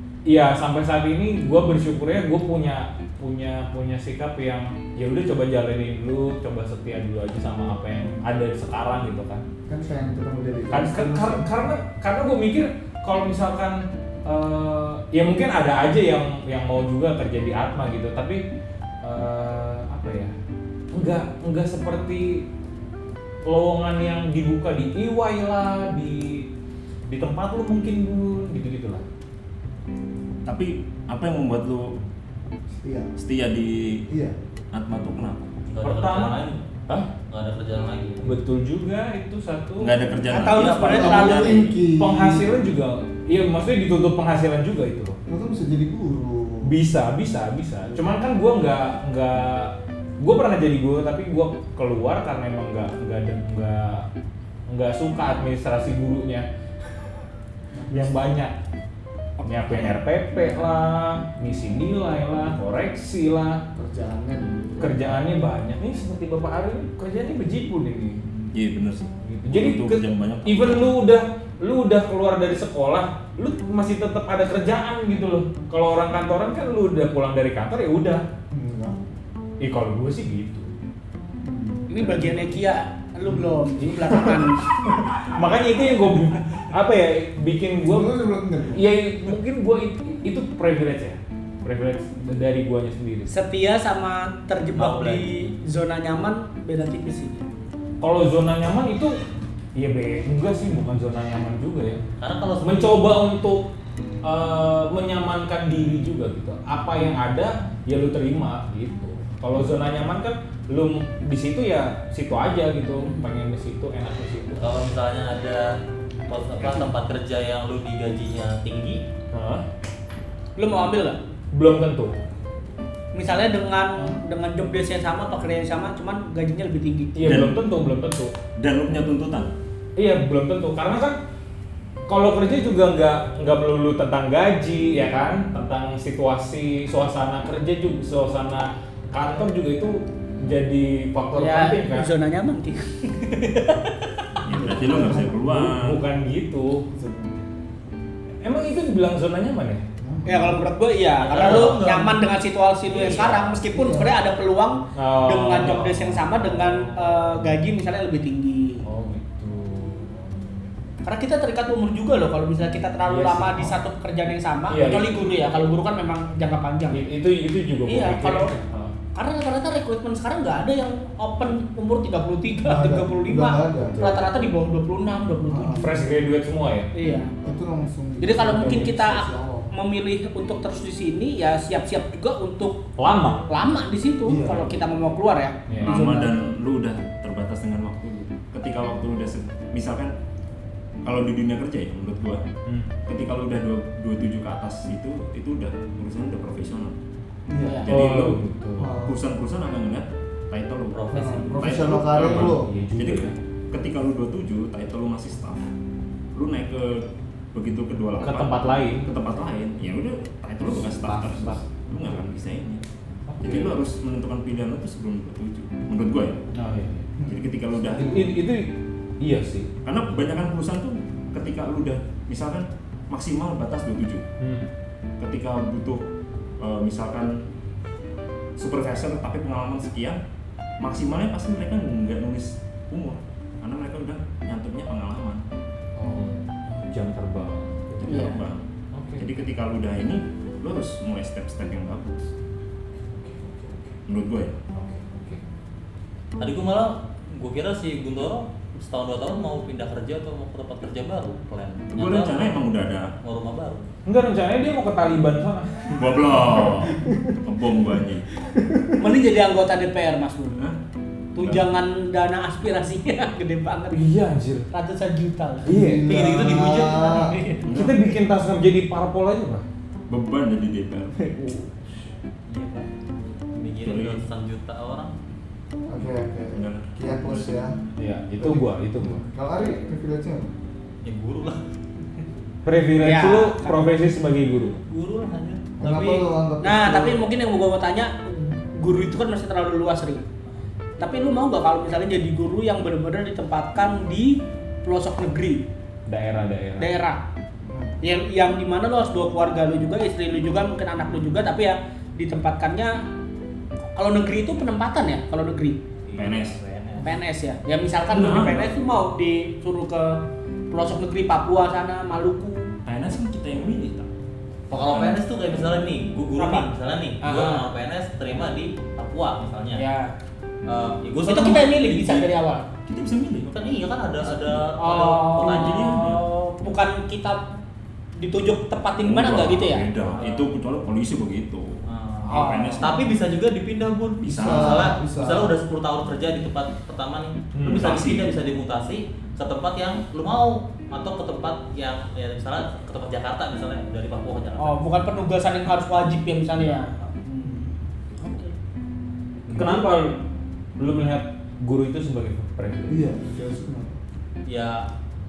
Iya sampai saat ini gue bersyukurnya gue punya punya punya sikap yang ya udah coba jalanin dulu, coba setia dulu aja sama apa yang ada sekarang gitu kan. kan sayang ketemu dari Kan- kan- kar- karena karena gue mikir kalau misalkan eh, ya mungkin ada aja yang yang mau juga kerja di Atma gitu tapi eh, apa ya nggak nggak seperti lowongan yang dibuka di EY lah di di tempat lu mungkin dulu gitu gitulah Tapi apa yang membuat lu iya setia di iya Atma tuh kenapa? Nggak ada Pertama- kerjaan lagi. Hah? Nggak ada kerjaan lagi. betul juga itu satu Nggak ada kerjaan Atau lagi. lu sebenarnya terlalu Pinky. penghasilan juga iya maksudnya ditutup penghasilan juga itu loh lo tuh bisa jadi guru bisa bisa bisa cuman kan gue nggak nggak gue pernah jadi guru tapi gue keluar karena emang nggak nggak ada- nggak nggak suka administrasi gurunya yang banyak Ya, nyiapin RPP lah ngisi nilai lah koreksi lah kerjaannya dulu. kerjaannya banyak nih seperti bapak Ari kerjaannya bejibun ini Iya bener sih. Gitu. Jadi Itu ke- kerjaan banyak. even lu udah lu udah keluar dari sekolah, lu masih tetap ada kerjaan gitu loh. Kalau orang kantoran kan lu udah pulang dari kantor ya udah. Enggak. Ih kalau gue sih gitu. Ini bagiannya Kia, lu belum, ini belakangan. Makanya itu yang gue apa ya bikin Gua gue lu sebelum ngerti. kan? ya mungkin gue itu, itu privilege ya privilege dari guanya sendiri. Setia sama terjebak Mau di zona nyaman beda tipis sih. Kalau zona nyaman itu ya be enggak sih bukan zona nyaman juga ya. Karena kalau mencoba untuk eh, menyamankan diri juga gitu apa yang ada ya lu terima gitu kalau zona nyaman kan lu di situ ya situ aja gitu pengen di situ enak di situ kalau misalnya ada pos- apa, tempat kerja yang lu digajinya tinggi, Hah? Lu mau ambil nggak? belum tentu Misalnya dengan Hmm. dengan job desk yang sama, pekerjaan yang sama, cuman gajinya lebih tinggi. iya Dan- belum tentu belum tentu Dan lu punya tuntutan. iya belum tentu karena kan kalau kerja juga nggak nggak melulu tentang gaji ya kan tentang situasi suasana kerja juga suasana kantor juga itu jadi faktor Ya, penting kan zona nyaman sih. Ya berarti lu nggak bisa keluar. bukan gitu Emang itu dibilang zona nyaman ya? Ya kalau menurut gue iya, karena lu nyaman dengan situasi lu yang Iya. sekarang meskipun sebenarnya ada peluang Oh. dengan job desk yang sama dengan eh, gaji misalnya lebih tinggi. Oh gitu. Karena kita terikat umur juga loh kalau misalnya kita Iya terlalu sih. lama di satu pekerjaan yang sama, Iya, kecuali iya. guru ya. Kalau guru kan memang jangka panjang. I- Itu itu juga gua Iya, pikirin. kalau- Ah. Karena rata-rata rekrutmen sekarang nggak ada yang open umur 33, Nggak ada. 35. Udah nggak ada. Ah. Rata-rata di bawah 26, 27. fresh graduate semua ya? Iya. Itu langsung. Iya. Jadi kalau mungkin kita Sosial. memilih untuk terus di sini ya siap-siap juga untuk Lama. lama di situ Iya. kalau kita mau mau keluar ya. Iya. lama dan lu udah terbatas dengan waktu gitu. ketika waktu lu udah se- misalkan kalau di dunia kerja ya menurut gua Hmm. ketika lu udah dua- 27 ke atas itu itu udah urusan udah profesional Iya. jadi Oh, lu gitu. perusahaan-perusahaan akan ngeliat title lu Prof. Nah, Profesi- Profesional title karir berapa. lo. Iya juga. jadi ketika lu 27 title lu masih staff lu naik ke begitu ke 28 Ke tempat lain. ke tempat lain ya udah title lu bukan staff Staff, terus staff. lu nggak akan bisa Iya. ini Oke. jadi lu harus menentukan pilihan lu tuh sebelum 27 menurut gua ya Oh, iya. jadi ketika lu udah I- i- itu iya sih. karena kebanyakan perusahaan tuh ketika lu udah misalkan maksimal batas 27 Hmm. ketika butuh eh, misalkan supervisor tapi pengalaman sekian maksimalnya pasti mereka nggak nulis umur karena mereka udah nyantumnya pengalaman Oh. Jam terbang. Jadi Iya. berapa? Oke. jadi ketika lu udah ini lu harus mulai step-step yang bagus menurut gue ya Oke, oke. Tadi gue malah gue kira si Guntoro setahun dua tahun mau pindah kerja atau mau ke tempat kerja baru plan. gue Nyata rencana emang udah ada mau rumah baru. Enggak rencananya dia mau ke Taliban sana. goblok kebom gue anjing Mending jadi anggota DPR Mas Bro. Hah? Tunjangan dana aspirasinya gede banget. Iya anjir. Ratusan juta lah. Iya. Gila. Gitu dihujat. Kita bikin tas jadi parpol aja, Pak. beban jadi DPR Iya kan. Mikirin Iya. ratusan juta orang. Oke oke. Benar. Kia plus ya. Iya, itu gua, itu gua. Kalau Ari privilege-nya apa? Ya guru lah. Privilege Iya. lu profesi sebagai guru. Guru lah hanya. Kenapa Tapi lu anggap Nah, itu- tapi mungkin yang gue mau tanya guru itu kan masih terlalu luas, Ri. Tapi lu mau gak kalau misalnya jadi guru yang benar-benar ditempatkan di pelosok negeri, Ya. Daerah-daerah. daerah yang yang dimana lo harus dua keluarga lo juga istri lo juga mungkin anak lo juga tapi ya ditempatkannya kalau negeri itu penempatan ya kalau negeri Iya, PNS. PNS ya ya misalkan lo di Nah. PNS tuh mau disuruh ke pelosok negeri Papua sana Maluku PNS kan kita yang milih tak? Oh, kalau PNS tuh kayak misalnya nih, gue guru Apa? nih, misalnya nih, gue Aha. orang PNS terima di Papua misalnya. ya Eh, ya gua itu seneng. kita yang milih bisa dari awal Kita bisa milih. Kan iya kan ada ada ada Oh, pertanyaan. bukan kita ditunjuk tempatin di mana nggak gitu ya? Beda. Itu kecuali polisi begitu. Ah. Kalau PNS Tapi bisa juga dipindah bun. Bisa. Misalnya, Bisa. misalnya udah 10 tahun kerja di tempat pertama nih, lu Hmm. bisa Mutasi. dipindah, bisa dimutasi ke tempat yang lu mau atau ke tempat yang ya misalnya ke tempat Jakarta misalnya dari Papua ke Jakarta. Oh, bukan penugasan yang harus wajib ya misalnya ya. Kenapa lu melihat guru itu sebagai presiden? Iya, iya, semua. ya